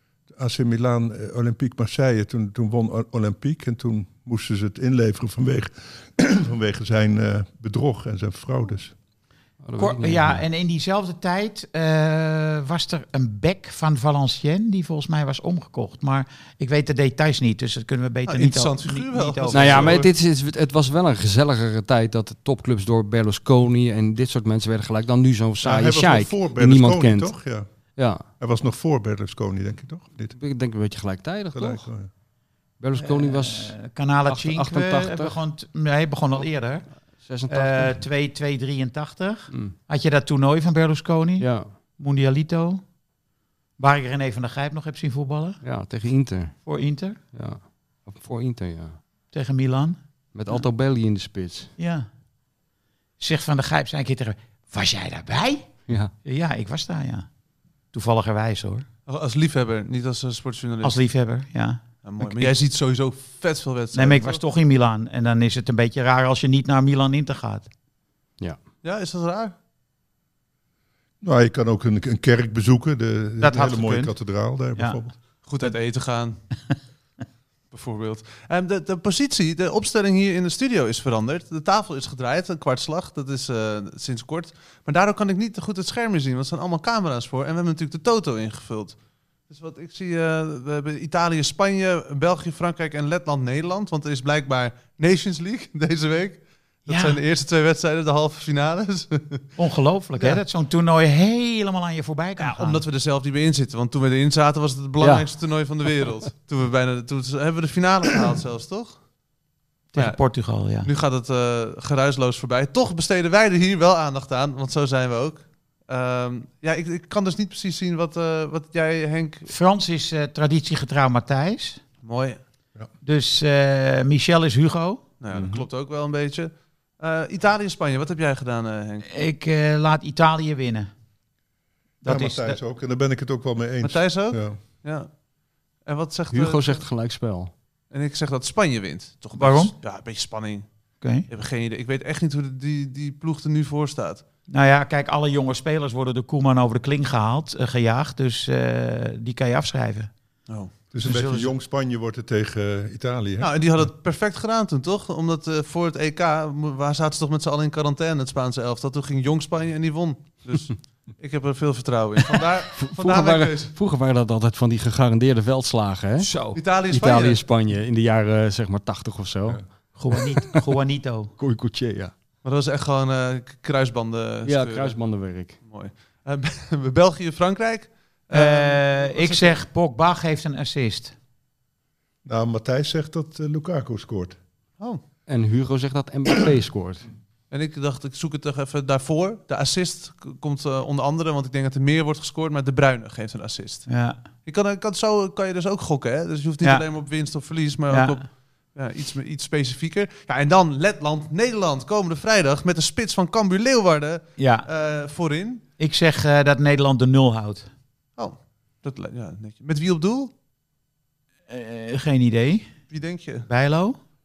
AC Milan eh, Olympique Marseille, toen, toen won O- Olympique. En toen moesten ze het inleveren vanwege, vanwege zijn eh, bedrog en zijn dus. fraudes. oh, dat weet ik Cor- niet. ja, en in diezelfde tijd eh, was er een bek van Valenciennes die volgens mij was omgekocht. Maar ik weet de details niet, dus dat kunnen we beter Ah, niet, interessant o- figuur niet, wel. niet over. Nou ja, Zo, maar eh. dit is, het was wel een gezelligere tijd dat de topclubs door Berlusconi en dit soort mensen werden gelijk dan nu zo'n Ja, saaie hij was nog scheik voor die niemand Berlusconi, kent. toch? Ja. Ja, Hij was nog voor Berlusconi, denk ik toch? Dit ik denk een beetje gelijktijdig gelijk. eh. toch? Berlusconi was Eh, Canale Acht- 5 88. begon, t- nee, begon al eerder. 86. Eh 2, 2, 83. Mm. Had je dat toernooi van Berlusconi, ja, Mundialito, waar ik René van der Gijp nog heb zien voetballen ja, tegen Inter. voor Inter, Ja. Of Voor Inter, ja. tegen Milan. Met Alto Belli in de spits. Ja. Zegt Van der Gijp zijn een keer tegen was jij daarbij? Ja. Ja, ik was daar, ja. Toevalligerwijs hoor. Als liefhebber, niet als eh, sportjournalist. Als liefhebber, ja. Ja, mooi. Maar jij ziet sowieso vet veel wedstrijden. Nee, maar ik was toch? toch in Milaan. En dan is het een beetje raar als je niet naar Milan Inter gaat. Ja, is dat raar? Nou, je kan ook een, een kerk bezoeken. De, Dat een had hele mooie gekund. kathedraal daar bijvoorbeeld. Goed uit eten gaan. Bijvoorbeeld. En de, de positie, de opstelling hier in de studio is veranderd. De tafel is gedraaid, een kwartslag. Dat is eh, sinds kort. Maar daardoor kan ik niet goed het scherm meer zien, want er zijn allemaal camera's voor. En we hebben natuurlijk de toto ingevuld. Dus wat ik zie, eh, we hebben Italië, Spanje, België, Frankrijk en Letland, Nederland. Want er is blijkbaar Nations League deze week. Dat Ja. zijn de eerste twee wedstrijden, de halve finales. Ongelooflijk, Ja. hè? Dat zo'n toernooi helemaal aan je voorbij kan Ja, gaan. omdat we er zelf niet meer in zitten. Want toen we erin zaten was het het belangrijkste toernooi van de wereld. toen, we bijna, toen ze- hebben we de finale gehaald zelfs, toch? Tegen Ja. Portugal, ja. Nu gaat het eh, geruisloos voorbij. Toch besteden wij er hier wel aandacht aan, want zo zijn we ook. Ehm, ja, ik, ik kan dus niet precies zien wat, eh, wat jij, Henk... Frans is eh, traditiegetrouw Matthijs. Mooi. Dus eh, Michel is Hugo. Nou ja, dat klopt ook wel een beetje. Eh, Italië, Spanje, wat heb jij gedaan, eh, Henk? Ik eh, laat Italië winnen. Dat Dat is, Matthijs dat- ook. En daar ben ik het ook wel mee eens. Matthijs ook? Ja. Ja. En wat zegt... eh, Hugo zegt gelijkspel. En ik zeg dat Spanje wint. Toch een Waarom? beetje- ja, een beetje spanning. Oké. Ik heb geen idee. Ik weet echt niet hoe de- die, die ploeg er nu voor staat. Nou ja, kijk, alle jonge spelers worden door Koeman over de kling gehaald, eh, gejaagd. Dus eh, die kan je afschrijven. Oh. Dus een Zullen beetje ze- jong Spanje wordt het tegen eh, Italië. hè? Nou, en die hadden het perfect gedaan toen, toch? Omdat eh, voor het EK, mo- waar zaten ze toch met z'n allen in quarantaine, het Spaanse elftal? Toen ging Jong Spanje en die won. Dus ik heb er veel vertrouwen in. Vandaar, vandaar Vroeger mijn waren, dus- keuze. vroeger waren dat altijd van die gegarandeerde veldslagen, hè? Zo. Italië, Spanje. eh, Italië, Spanje in de jaren zeg maar 80 of zo. Ja. Juanito. Juanito. Kooi Coutier, ja. Maar dat was echt gewoon eh, k- kruisbanden. ja, scheuren. kruisbandenwerk. Mooi. Eh, België, Frankrijk. Eh, Eh, wat ik is- zeg, Pogba geeft een assist. Nou, Matthijs zegt dat eh, Lukaku scoort. Oh. En Hugo zegt dat Mbappé scoort. En ik dacht, ik zoek het toch even daarvoor. De assist k- komt eh, onder andere, want ik denk dat er meer wordt gescoord, maar De Bruyne geeft een assist. Ja. Je kan, kan, zo kan je dus ook gokken, hè? Dus je hoeft niet Ja. alleen maar op winst of verlies, maar Ja. ook op ja, iets, iets specifieker. Ja, en dan Letland, Nederland, komende vrijdag met de spits van Cambuur Leeuwarden ja, eh, voorin. ik zeg eh, dat Nederland de nul houdt. Oh, dat, li- ja, netjes. met wie op doel? Eh, geen idee. Wie denk je? Bijlo?